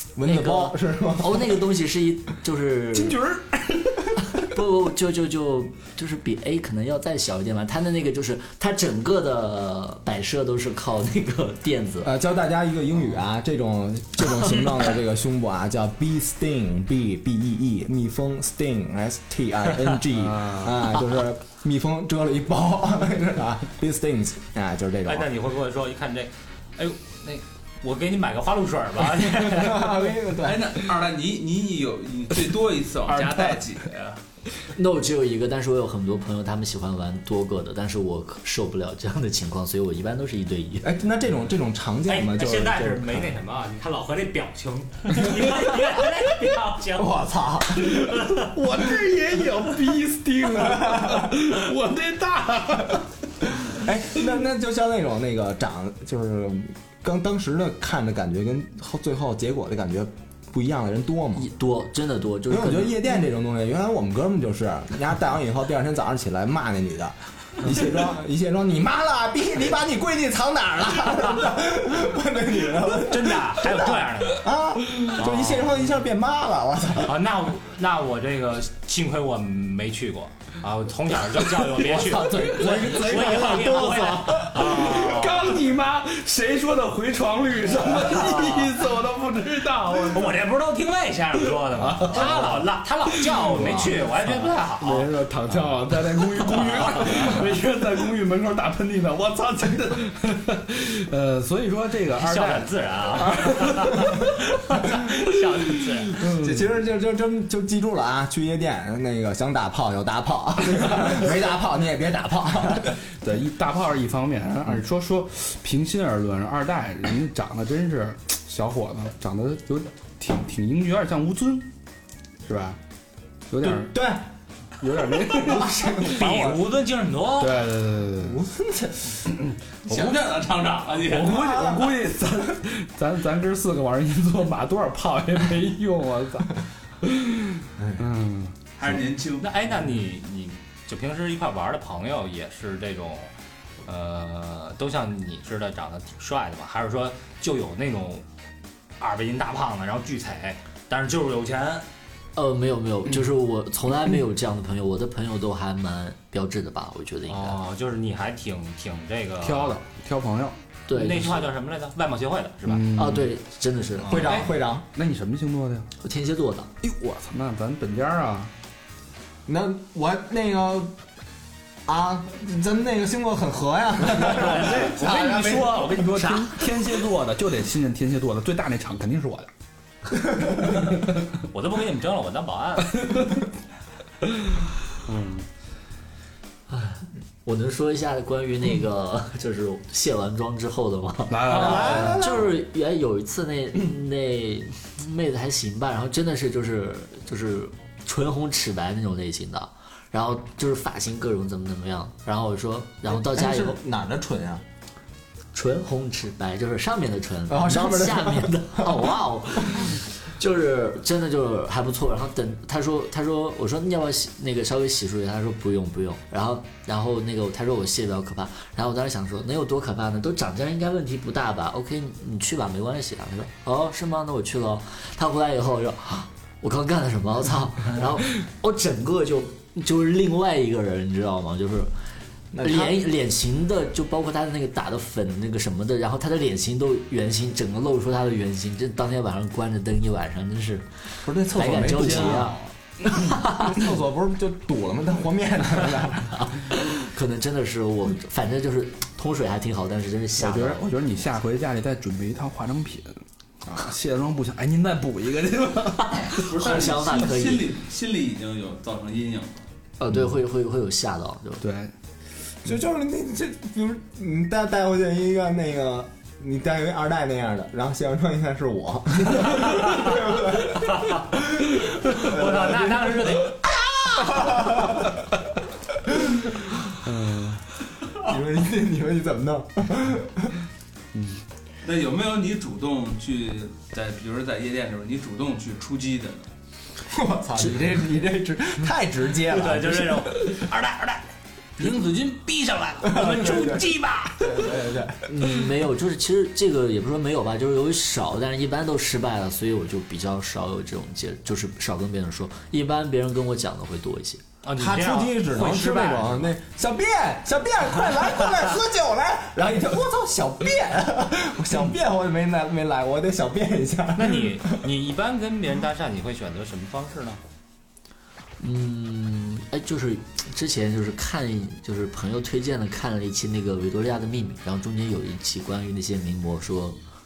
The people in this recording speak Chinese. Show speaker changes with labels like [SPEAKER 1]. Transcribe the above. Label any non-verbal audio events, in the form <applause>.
[SPEAKER 1] 蚊子包
[SPEAKER 2] 那个
[SPEAKER 1] 是吗？
[SPEAKER 2] 哦，那个东西是一就是
[SPEAKER 3] 金菊儿，<laughs>
[SPEAKER 2] 不不就就就就是比 A 可能要再小一点吧。它的那个就是它整个的摆设都是靠那个垫子。
[SPEAKER 1] 呃，教大家一个英语啊，这种这种形状的这个胸部啊，叫 bee sting，b b e e，蜜蜂 sting s t i n g 啊，就是蜜蜂蛰了一包 <laughs> 啊，bee stings 啊，就是这种
[SPEAKER 4] 哎，。那你会不会说一看这，哎呦，那我给你买个花露水吧？<laughs>
[SPEAKER 1] 对
[SPEAKER 5] 哎，那二蛋你你有你最多一次往家带几个呀？<laughs>
[SPEAKER 2] 那我只有一个，但是我有很多朋友他们喜欢玩多个的，但是我可受不了这样的情况，所以我一般都是一对一。
[SPEAKER 1] 哎，那这种这种常
[SPEAKER 4] 哎
[SPEAKER 1] 见吗？，就是
[SPEAKER 4] 现在是没那什么啊？你看老何那表情，<laughs> 你看你看那表情，<laughs>
[SPEAKER 1] 我操！
[SPEAKER 3] 我这也有 B sting 啊，我这大。
[SPEAKER 1] 哎，那那就像那种那个长，就是刚当时的看着感觉跟后最后结果的感觉不一样的人多吗？
[SPEAKER 2] 一多真的多，就
[SPEAKER 1] 因为我觉得夜店这种东西，原来我们哥们就是，人家带完以后，第二天早上起来骂那女的，<laughs> 一卸妆一卸妆，你妈了逼，你把你闺女藏哪儿了？<laughs> 问那女的
[SPEAKER 4] 真的还有这样的 <laughs>
[SPEAKER 1] 啊，就一卸妆一下变妈了，我操！
[SPEAKER 4] 啊？那我那我这个幸亏我没去过啊，我从小就教育我别去，<laughs>
[SPEAKER 2] 操嘴嘴嘴
[SPEAKER 4] 我以后也不会啊。
[SPEAKER 3] 刚你妈谁说的回床率什么意思我都不知道。我
[SPEAKER 4] 我这不是都听魏先生说的吗？<laughs> 他老老他老叫我没去，我还觉得不太好。
[SPEAKER 3] 没人说躺枪啊，在那公寓公寓，<laughs> 没人在公寓门口打喷嚏呢。我操，真的。呃，所以说这个二代
[SPEAKER 4] 笑得很自然啊，笑得很自然。
[SPEAKER 1] 这其实就就就就记住了啊，去夜店那个想打炮有打炮，<laughs> 没大炮你也别打炮。<laughs>
[SPEAKER 3] 对一大炮是一方面，而说说平心而论，二代人家长得真是小伙子，长得有挺挺英俊，有点像吴尊，是吧？有点
[SPEAKER 1] 对，
[SPEAKER 3] 有点那个。
[SPEAKER 4] 比吴尊精神多。
[SPEAKER 3] 对对对对对。
[SPEAKER 1] 无分这
[SPEAKER 5] 想不想当厂长啊你？
[SPEAKER 3] 我估计，我估计咱咱咱哥四个往人一坐，马多少炮也没用，我操！嗯，
[SPEAKER 5] 还是年轻。
[SPEAKER 4] 那哎，那你你就平时一块玩的朋友也是这种，呃，都像你似的长得挺帅的吗？还是说就有那种二百斤大胖子，然后巨踩，但是就是有钱？
[SPEAKER 2] 呃，没有没有，就是我从来没有这样的朋友，我的朋友都还蛮标致的吧，我觉得应该。
[SPEAKER 4] 哦，就是你还挺挺这个
[SPEAKER 3] 挑的，挑朋友。
[SPEAKER 2] 对，
[SPEAKER 4] 那句话叫什么来着？外貌协会的是吧？
[SPEAKER 3] 嗯
[SPEAKER 2] 哦，，对，真的是
[SPEAKER 1] 会长
[SPEAKER 4] 哎
[SPEAKER 1] 会长，
[SPEAKER 3] 那你什么星座的呀？
[SPEAKER 2] 我天蝎座的，
[SPEAKER 3] 哎呦，我操，那咱本家啊，
[SPEAKER 1] 那我那个啊，咱们那个星座很合呀。<laughs>
[SPEAKER 3] 我跟你说，<laughs> 我跟你说，天天蝎座的就得信任天蝎座的，最大那场肯定是我的。<laughs>
[SPEAKER 4] 我都不跟你们争了，我当保安。
[SPEAKER 2] 嗯，哎我能说一下关于那个就是卸完妆之后的吗？
[SPEAKER 3] 来来来，
[SPEAKER 2] 就是原有一次那那妹子还行吧，然后真的是就是就是唇红齿白那种类型的，然后就是发型各种怎么怎么样，然后我说，然后到家以后
[SPEAKER 1] 哪儿的唇呀？
[SPEAKER 2] 唇红齿白，就是上面的唇，
[SPEAKER 1] 哦
[SPEAKER 2] 然后
[SPEAKER 1] 上面的
[SPEAKER 2] 下面的，<laughs> 哦哇哦，就是真的就是还不错。然后等他说他说我说你要不要洗那个稍微洗漱一下？他说不用不用。然后然后那个他说我卸比较可怕。然后我当时想说能有多可怕呢？都长这样应该问题不大吧？OK 你你去吧没关系啊。他说哦是吗？那我去了。他回来以后我说啊我刚干了什么？我操！然后我整个就就是另外一个人，你知道吗？就是。脸脸型的，就包括他的那个打的粉那个什么的，然后他的脸型都圆形，整个露出他的圆形。这当天晚上关着灯一晚上，真是
[SPEAKER 1] 不是那厕所没堵
[SPEAKER 2] 集啊！
[SPEAKER 1] 厕所不是就堵了吗？当和面呢？<laughs>
[SPEAKER 2] 可能真的是我，反正就是通水还挺好，但是真是吓。
[SPEAKER 3] 我觉得我觉得你下回家里再准备一套化妆品啊，卸妆不行，哎，您再补一个去吧。<laughs>
[SPEAKER 5] 不是，
[SPEAKER 2] 好想法可以
[SPEAKER 5] 心里心里已经有造成阴影了。
[SPEAKER 2] 呃，对，会会会有吓到，就
[SPEAKER 3] 对，
[SPEAKER 1] 就就是那这，比如你带带回去一个那个，你带一个二代那样的，然后卸完妆一看是我，<laughs> <laughs>
[SPEAKER 4] 我操，那当时就得
[SPEAKER 1] 你说你你说你怎么弄？
[SPEAKER 5] 那有没有你主动去在，比如说在夜店的时候，你主动去出击的呢？
[SPEAKER 1] 我操，你这你这直太直接了，
[SPEAKER 4] 对，就是这种 <laughs> 二代二代，<laughs> 林子君逼上来了，我们出击吧。
[SPEAKER 1] 对对对，
[SPEAKER 2] 嗯，没有，就是其实这个也不是说没有吧，就是由于少，但是一般都失败了，所以我就比较少有这种接，就是少跟别人说，一般别人跟我讲的会多一些。
[SPEAKER 4] 啊，你
[SPEAKER 1] 他出题只能
[SPEAKER 4] 会失
[SPEAKER 1] 是那
[SPEAKER 4] 败
[SPEAKER 1] 种那小便小便，快来快来喝酒来！然后一听我操小便，<laughs> 小便我也没来没来，我得小便一下。
[SPEAKER 4] 那你 <laughs> 你一般跟别人搭讪，你会选择什么方式呢？
[SPEAKER 2] 嗯，哎，就是之前就是看，就是朋友推荐的看了一期那个《维多利亚的秘密》，然后中间有一期关于那些名模说